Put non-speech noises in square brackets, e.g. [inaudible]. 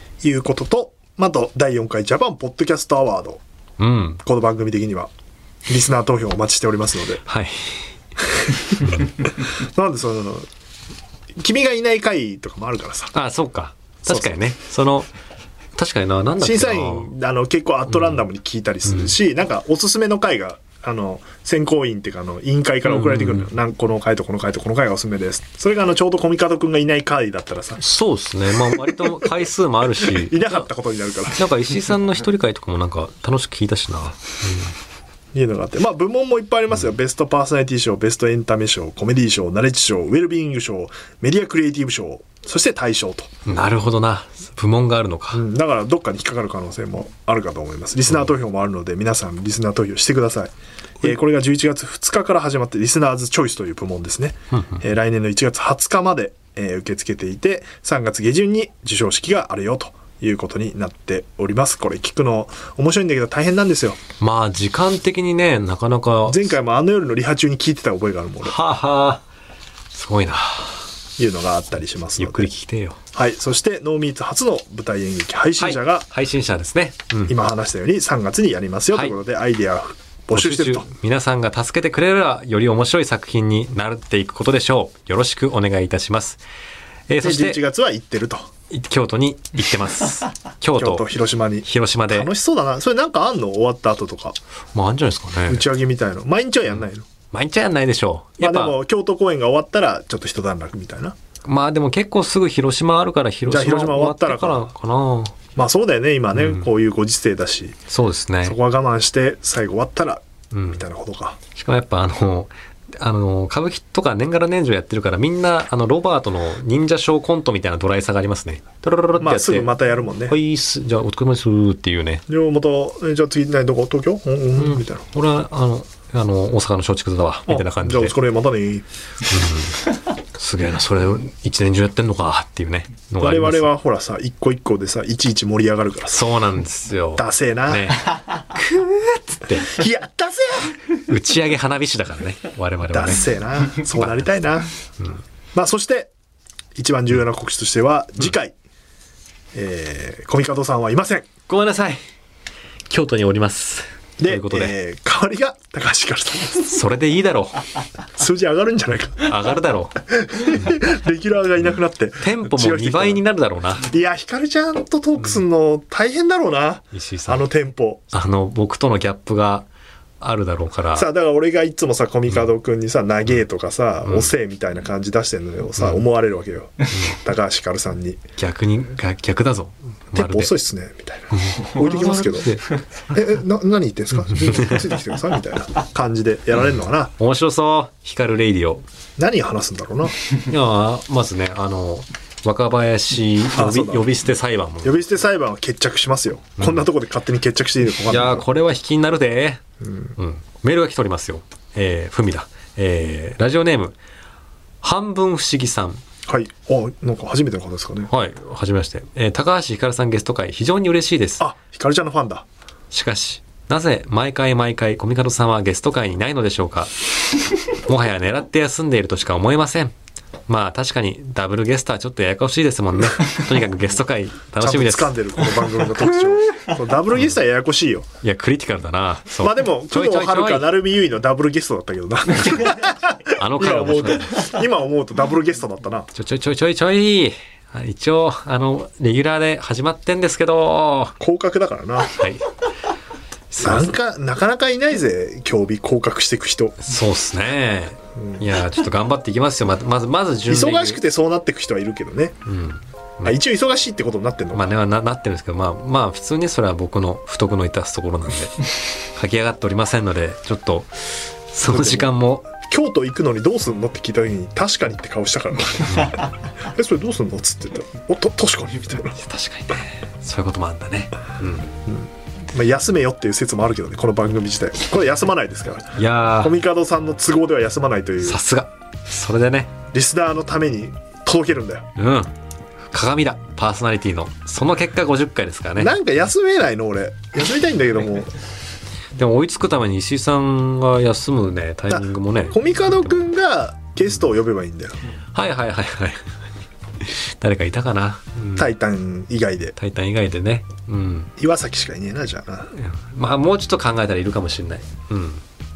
いうこととあと第4回ジャパンポッドキャストアワードうん。この番組的にはリスナー投票をお待ちしておりますのではい。なんでその君がいない回とかもあるからさあ、そうか。確かにね。その、確かにな、なんだっけ審査な員あの結構アットランダムに聞いたりするし、なんかおすすめの回があの選考委員っていうかあの委員会から送られてくるのよ、なんこの回とこの回とこの回がおすすめですそれがあのちょうどコミカドくんがいない回だったらさそうですね。まあ、割と回数もあるし [laughs] い。なかったことになるからなんか石井さんの一人会とかもなんか楽しく聞いたしな。いうのがあってまあ部門もいっぱいありますよ、ベストパーソナリティ賞ベストエンタメ賞コメディ賞ナレッジ賞ウェルビーイング賞メディアクリエイティブ賞そして大賞と、なるほどな。部門があるのか。うんだからどっかに引っかかる可能性もあるかと思いますリスナー投票もあるので皆さんリスナー投票してください、えーこれが11月2日から始まってリスナーズチョイスという部門ですね、えー来年の1月20日まで、えー受け付けていて3月下旬に授賞式があるよということになっておりますこれ聞くの面白いんだけど大変なんですよまあ、時間的にね、なかなか。前回もあの夜のリハ中に聞いてた覚えがあるものはあはあ。すごいな。いうのがあったりしますゆっのくりで聞きてえよ。はいそしてノーミーツ初の舞台演劇配信者がはい配信者ですね。うん今話したように3月にやりますよとはいいうことでアイデア募集してると募集中皆さんが助けてくれればより面白い作品になっていくことでしょうよろしくお願いいたします、えーそでして11月は行ってると京都に行ってます [laughs] 京京都都広島に広島で楽しそうだなそれなんかあんの終わった後とかまああるんじゃないですか打ねち上げみたいの毎日はやんないの、毎日はやんないでしょうまやあっでぱ、も京都公演が終わったらちょっと一段落みたいなまあでも結構すぐ広島あるから広島じゃあ広島終わったらか終わってからかなまあそうだよね今ね、こういうご時世だしそうですねそこは我慢して最後終わったら、うんみたいなことかしかもやっぱあのあの歌舞伎とか年がら年中やってるからみんなあのロバートの忍者ショーコントみたいなドライさがありますねトロロロってやまって、あすぐまたやるもんね、はいっすじゃあお疲れ様ですっていうね両元えじゃあ次何どこ東京うんうん、みたいな俺はあのあの大阪の松竹座だわみたいな感じあでじゃあお疲れまたねすげえなそれを一年中やってんのかっていうねのがあ我ります々はほらさ一個一個でさいちいち盛り上がるからさそうなんですよダセえな、ねくーっつっていやダセえ打ち上げ花火師だからね我々はダねッセーな。そうなりたいな。まあ、そして、一番重要な告知としては、次回、えー、コミカドさんはいません。ごめんなさい京都におりますといでうこと、で、えー代わりが高橋からと思いそれでいいだろます。数字上がるんじゃないか。 [laughs] う上がるだろうレギュラーがいなくなって。テンポも違う人来たな2倍に。なるだろうないや、ヒカルちゃんとトークすんの大変だろうな。石井さんあのテンポ。あの僕とのギャップがあるだろうからさあ、だから俺がいつもさ、コミカドくんにさ、長えとかさ、んおせえみたいな感じ出してんのよ。さ、思われるわけよ。高橋ヒカルさんに。逆にが逆だぞテンポ遅いっいすね、みたいな。置いてきます [laughs] けど。え、え、な、何言ってんすかついてきてくださいみたいな感じでやられるのかな面白そう光るレイディオ何話すんだろうないやーまずねあの若林呼あそうびだ呼び捨て裁判もい呼び捨て裁判は決着しますよ。こんなとこで勝手に決着していいのか分かんなやいーけど。これは引きになるで、うんメールが来ておりますよえーふみだえーラジオネーム半分不思議さんはい。あ、なんか初めての方ですかね。はいはじめまして、えー高橋ひかるさんゲスト会非常に嬉しいですあ、ひかるちゃんのファンだ。しかしなぜ毎回毎回コミカドさんはゲスト会にないのでしょ [laughs] うかもはや狙って休んでいるとしか思えませんまあ確かにダブルゲストはちょっとややこしいで [laughs] すもんねとにかくゲスト会楽ちゃんしとみです掴んでる、この番組の特 [laughs] 徴。そうダブルゲストはややこしいよ。いや、クリティカルだな。そうまあでも、ちょ工い藤ちょいちょい遥なるみゆいのダブルゲストだったけどな。あの回今は思面うと白 [laughs] い。、今思うとダブルゲストだったな。ちょちょいちょいちょいちょい。あ一応、あの、レギュラーで始まってんですけど。は降格だからな。い。すいまなせんんか、なかなかいないぜ、競技降格していく人。そうっすね。いや、ちょっと頑張っていきますよ。ままず、まず準備。忙しくてそうなっていく人はいるけどね。うん。あ一応忙しいってことになってんのまか、あね、ななってるんですけど、まあ、まあ、普通にそれは僕の不徳の致すところ [laughs] なんで、書き上がっておりませんので、ちょっと、その時間も、京都行くのにどうすんのって聞いた時に「確かに」って顔したから [laughs] 「えそれどうすんの?」っつって言ったら「おっと確かに」みたいな、確かにね、そういうこともあんだね。うまあ、休めよっていう説もあるけどねこの番組自体これ休まないですからん。いやコミカドさんの都合では休まないといー、うさすが。それでね、リスナーのために届けるんだようん。鏡だ、パーソナリティの。その結果50回ですからね。なんか休めないの俺休みたいんだけどもでも追いつくために石井さんが休むね、タイミングもね。コミカドくんがゲストを呼べばいいんだよはいはいはいはい。誰かいたかな、うんタイタン以外でタイタン以外でね。うん。岩崎しかいねえなじゃあなまあ、もうちょっと考えたらいるかもしれない。うん。